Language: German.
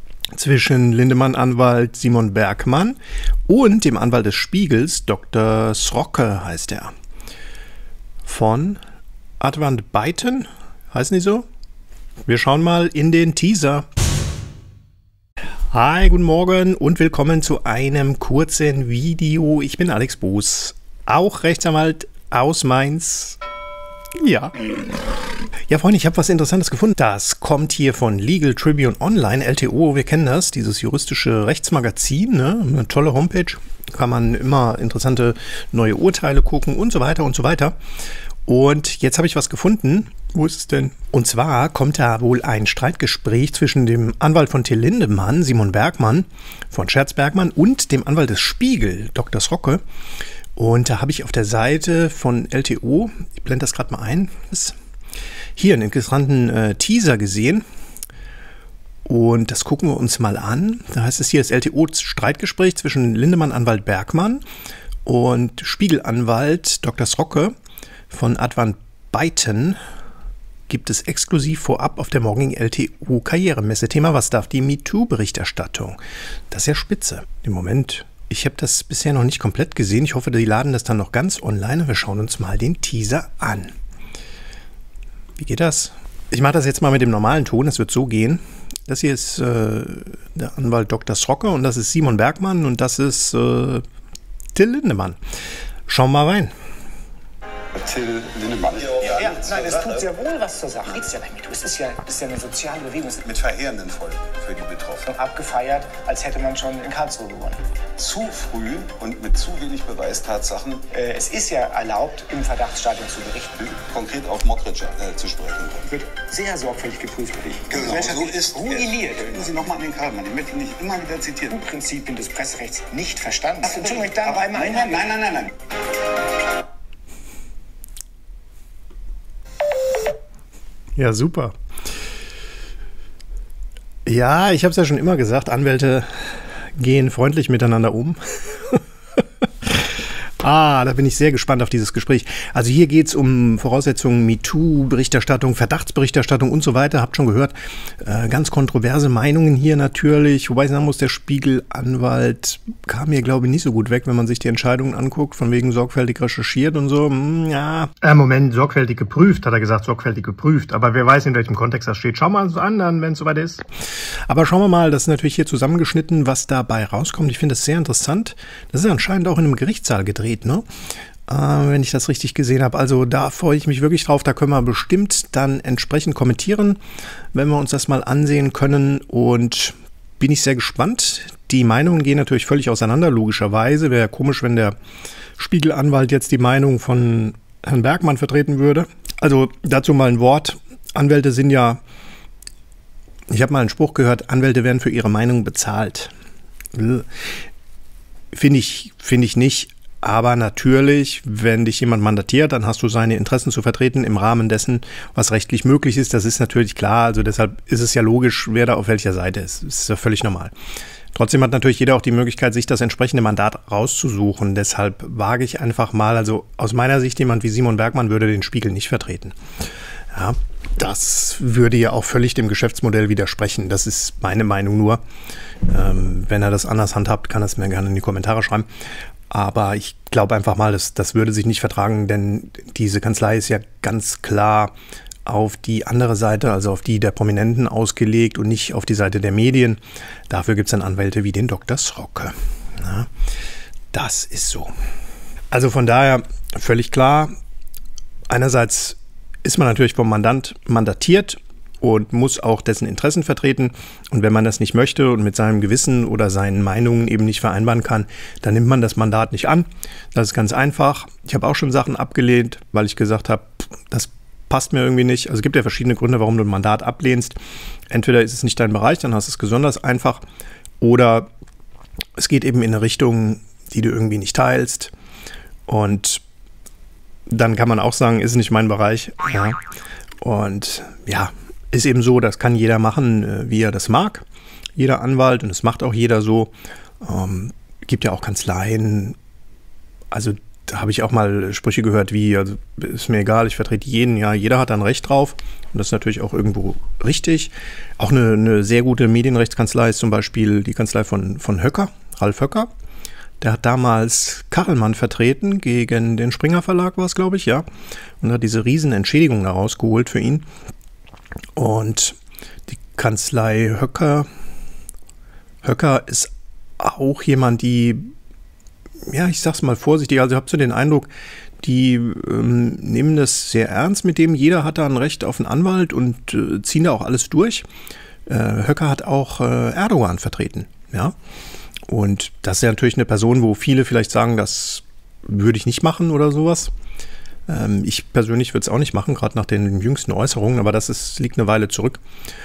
zwischen Lindemann-Anwalt Simon Bergmann und dem Anwalt des Spiegels, Dr. Srocke heißt er. Von Advant Beiten, heißen die so? Wir schauen mal in den Teaser. Hi, guten Morgen und willkommen zu einem kurzen Video. Ich bin Alex Boos, auch Rechtsanwalt aus Mainz ja. Ja, Freunde, ich habe was Interessantes gefunden. Das kommt hier von Legal Tribune Online, LTO, wir kennen das, dieses juristische Rechtsmagazin, ne? eine tolle Homepage, kann man immer interessante neue Urteile gucken und so weiter und so weiter. Und jetzt habe ich was gefunden. Wo ist es denn? Und zwar kommt da wohl ein Streitgespräch zwischen dem Anwalt von Till Lindemann, Simon Bergmann, von Scherz Bergmann, und dem Anwalt des Spiegel, Dr. Srocke. Und da habe ich auf der Seite von LTO, ich blende das gerade mal ein, hier einen interessanten äh, Teaser gesehen. Und das gucken wir uns mal an. Da heißt es hier das LTO-Streitgespräch zwischen Lindemann-Anwalt Bergmann und Spiegelanwalt Dr. Srocke von Advan Beiten gibt es exklusiv vorab auf der morgigen LTO Karrieremesse. Thema, was darf die MeToo-Berichterstattung? Das ist ja spitze. Im Moment ich habe das bisher noch nicht komplett gesehen. Ich hoffe, die laden das dann noch ganz online. Wir schauen uns mal den Teaser an. Wie geht das? Ich mache das jetzt mal mit dem normalen Ton. Es wird so gehen. Das hier ist äh, der Anwalt Dr. Srocke und das ist Simon Bergmann und das ist äh, Till Lindemann. Schauen wir mal rein. Till Lindemann. Ja, ja, nein, es tut sehr wohl was zur Sache. Nichts ja damit. Es ist ja, es ist ja eine soziale Bewegung. Mit verheerenden Folgen für die Betroffenen. Abgefeiert, als hätte man schon in Karlsruhe gewonnen. Zu früh und mit zu wenig Beweistatsachen. Äh, es ist ja erlaubt, im Verdachtsstadium zu berichten. Konkret auf Mordrecher äh, zu sprechen. Wird sehr sorgfältig geprüft, ich. Genau, so ist ruiniert. Denken Sie nochmal an den Karlmann. Ich möchte ihn nicht immer wieder zitieren. Prinzipien des Presserechts nicht verstanden. Entschuldigung, ich darf einmal. Nein, nein, nein, nein, nein. Ja, super. Ja, ich habe es ja schon immer gesagt, Anwälte gehen freundlich miteinander um. Ah, da bin ich sehr gespannt auf dieses Gespräch. Also hier geht es um Voraussetzungen, MeToo-Berichterstattung, Verdachtsberichterstattung und so weiter. Habt schon gehört, äh, ganz kontroverse Meinungen hier natürlich. Wobei ich sagen muss, der Spiegelanwalt kam mir, glaube ich, nicht so gut weg, wenn man sich die Entscheidungen anguckt, von wegen sorgfältig recherchiert und so. Hm, ja. Äh, Moment, sorgfältig geprüft, hat er gesagt, sorgfältig geprüft. Aber wer weiß, in welchem Kontext das steht. Schauen wir uns an, dann, wenn es soweit ist. Aber schauen wir mal, das ist natürlich hier zusammengeschnitten, was dabei rauskommt. Ich finde das sehr interessant. Das ist anscheinend auch in einem Gerichtssaal gedreht dreht, ne? Äh, wenn ich das richtig gesehen habe. Also da freue ich mich wirklich drauf. Da können wir bestimmt dann entsprechend kommentieren, wenn wir uns das mal ansehen können. Und bin ich sehr gespannt. Die Meinungen gehen natürlich völlig auseinander, logischerweise. Wäre ja komisch, wenn der Spiegelanwalt jetzt die Meinung von Herrn Bergmann vertreten würde. Also dazu mal ein Wort. Anwälte sind ja, ich habe mal einen Spruch gehört, Anwälte werden für ihre Meinung bezahlt. Finde ich, finde ich nicht. Aber natürlich, wenn dich jemand mandatiert, dann hast du seine Interessen zu vertreten im Rahmen dessen, was rechtlich möglich ist. Das ist natürlich klar. Also deshalb ist es ja logisch, wer da auf welcher Seite ist. Das ist ja völlig normal. Trotzdem hat natürlich jeder auch die Möglichkeit, sich das entsprechende Mandat rauszusuchen. Deshalb wage ich einfach mal, also aus meiner Sicht, jemand wie Simon Bergmann würde den Spiegel nicht vertreten. Ja, das würde ja auch völlig dem Geschäftsmodell widersprechen. Das ist meine Meinung nur. Ähm, wenn er das anders handhabt, kann er es mir gerne in die Kommentare schreiben. Aber ich glaube einfach mal, das, das würde sich nicht vertragen, denn diese Kanzlei ist ja ganz klar auf die andere Seite, also auf die der Prominenten ausgelegt und nicht auf die Seite der Medien. Dafür gibt es dann Anwälte wie den Dr. Srocke. Na, das ist so. Also von daher völlig klar. Einerseits ist man natürlich vom Mandant mandatiert und muss auch dessen Interessen vertreten. Und wenn man das nicht möchte und mit seinem Gewissen oder seinen Meinungen eben nicht vereinbaren kann, dann nimmt man das Mandat nicht an. Das ist ganz einfach. Ich habe auch schon Sachen abgelehnt, weil ich gesagt habe, das passt mir irgendwie nicht. Also es gibt ja verschiedene Gründe, warum du ein Mandat ablehnst. Entweder ist es nicht dein Bereich, dann hast du es besonders einfach, oder es geht eben in eine Richtung, die du irgendwie nicht teilst. Und dann kann man auch sagen, ist nicht mein Bereich. Ja. Und ja, ist eben so, das kann jeder machen, äh, wie er das mag. Jeder Anwalt und das macht auch jeder so. Ähm, gibt ja auch Kanzleien. Also da habe ich auch mal Sprüche gehört wie, also ist mir egal, ich vertrete jeden, ja, jeder hat dann Recht drauf. Und das ist natürlich auch irgendwo richtig. Auch eine, eine sehr gute Medienrechtskanzlei ist zum Beispiel die Kanzlei von, von Höcker, Ralf Höcker. Der hat damals Kachelmann vertreten gegen den Springer Verlag, war es, glaube ich, ja. Und hat diese riesen Entschädigung daraus geholt für ihn. Und die Kanzlei Höcker, Höcker ist auch jemand, die, ja, ich sag's mal vorsichtig, also ich habe so den Eindruck, die ähm, nehmen das sehr ernst mit dem, jeder hat da ein Recht auf einen Anwalt und äh, ziehen da auch alles durch. Äh, Höcker hat auch äh, Erdogan vertreten, ja. Und das ist ja natürlich eine Person, wo viele vielleicht sagen, das würde ich nicht machen oder sowas. Ähm, ich persönlich würde es auch nicht machen, gerade nach den jüngsten Äußerungen, aber das ist, liegt eine Weile zurück.